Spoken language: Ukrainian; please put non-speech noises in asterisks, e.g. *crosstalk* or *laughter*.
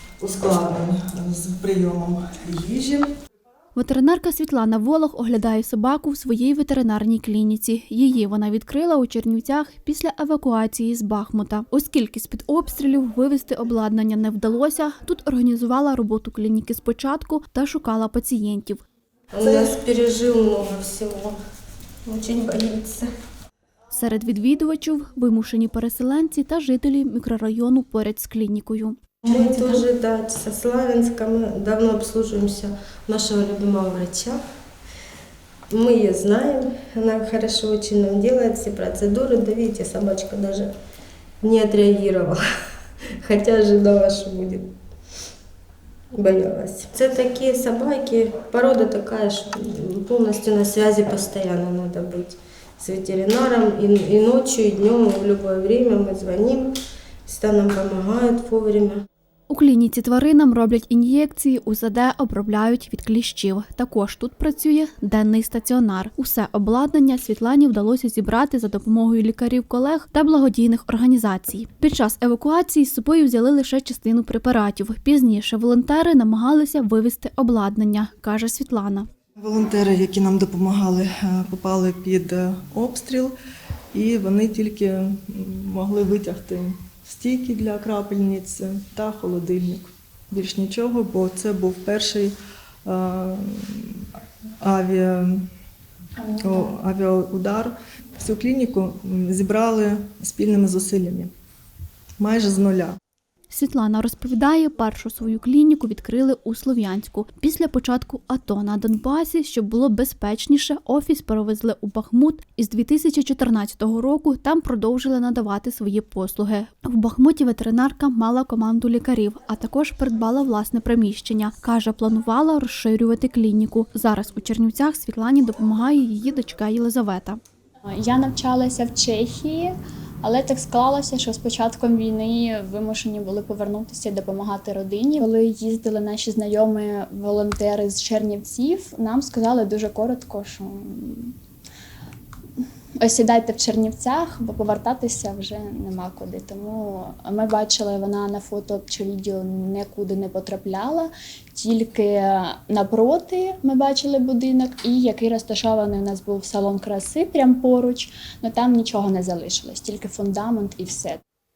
ускладнень з прийомом їжі. Ветеринарка Світлана Волох оглядає собаку в своїй ветеринарній клініці. Її вона відкрила у Чернівцях після евакуації з Бахмута. Оскільки з-під обстрілів вивезти обладнання не вдалося, тут організувала роботу клініки спочатку та шукала пацієнтів. Он нас пережил много всего. Очень боится. Серед відвідувачів вимушені переселенці та жителі мікрорайону поряд з клінікою. Мы тоже, да, со Славянска, мы давно обслуживаемся нашего любимого врача. Мы ее знаем, она хорошо очень нам делает все процедуры. Да видите, собачка даже не отреагировала, *laughs* хотя ожидала, что будет. Боялась. Это такие собаки, порода такая, что полностью на связи постоянно надо быть с ветеринаром. И, и ночью, и днем, и в любое время мы звоним, всегда нам помогают вовремя. У клініці тваринам роблять ін'єкції, УЗД обробляють від кліщів. Також тут працює денний стаціонар. Усе обладнання Світлані вдалося зібрати за допомогою лікарів, колег та благодійних організацій. Під час евакуації з собою взяли лише частину препаратів. Пізніше волонтери намагалися вивезти обладнання, каже Світлана. Волонтери, які нам допомагали, е, попали під е, обстріл, і вони тільки могли витягти стійки для крапельниць та холодильник. Більш нічого, бо це був перший е, авіа, авіаудар. Всю клініку зібрали спільними зусиллями, майже з нуля. Світлана розповідає, першу свою клініку відкрили у Слов'янську. Після початку АТО на Донбасі, щоб було безпечніше, офіс перевезли у Бахмут. І з 2014 року там продовжили надавати свої послуги. В Бахмуті ветеринарка мала команду лікарів, а також придбала власне приміщення. каже, планувала розширювати клініку. Зараз у Чернівцях Світлані допомагає її дочка Єлизавета. Я навчалася в Чехії, але так склалося, що з початком війни вимушені були повернутися і допомагати родині. Коли їздили наші знайомі волонтери з Чернівців, нам сказали дуже коротко, що осідайте в Чернівцях, бо повертатися вже нема куди. Тому ми бачили, вона на фото чи відео нікуди не потрапляла. Тільки напроти ми бачили будинок, і який розташований у нас був салон краси прямо поруч. але там нічого не залишилось, тільки фундамент і все.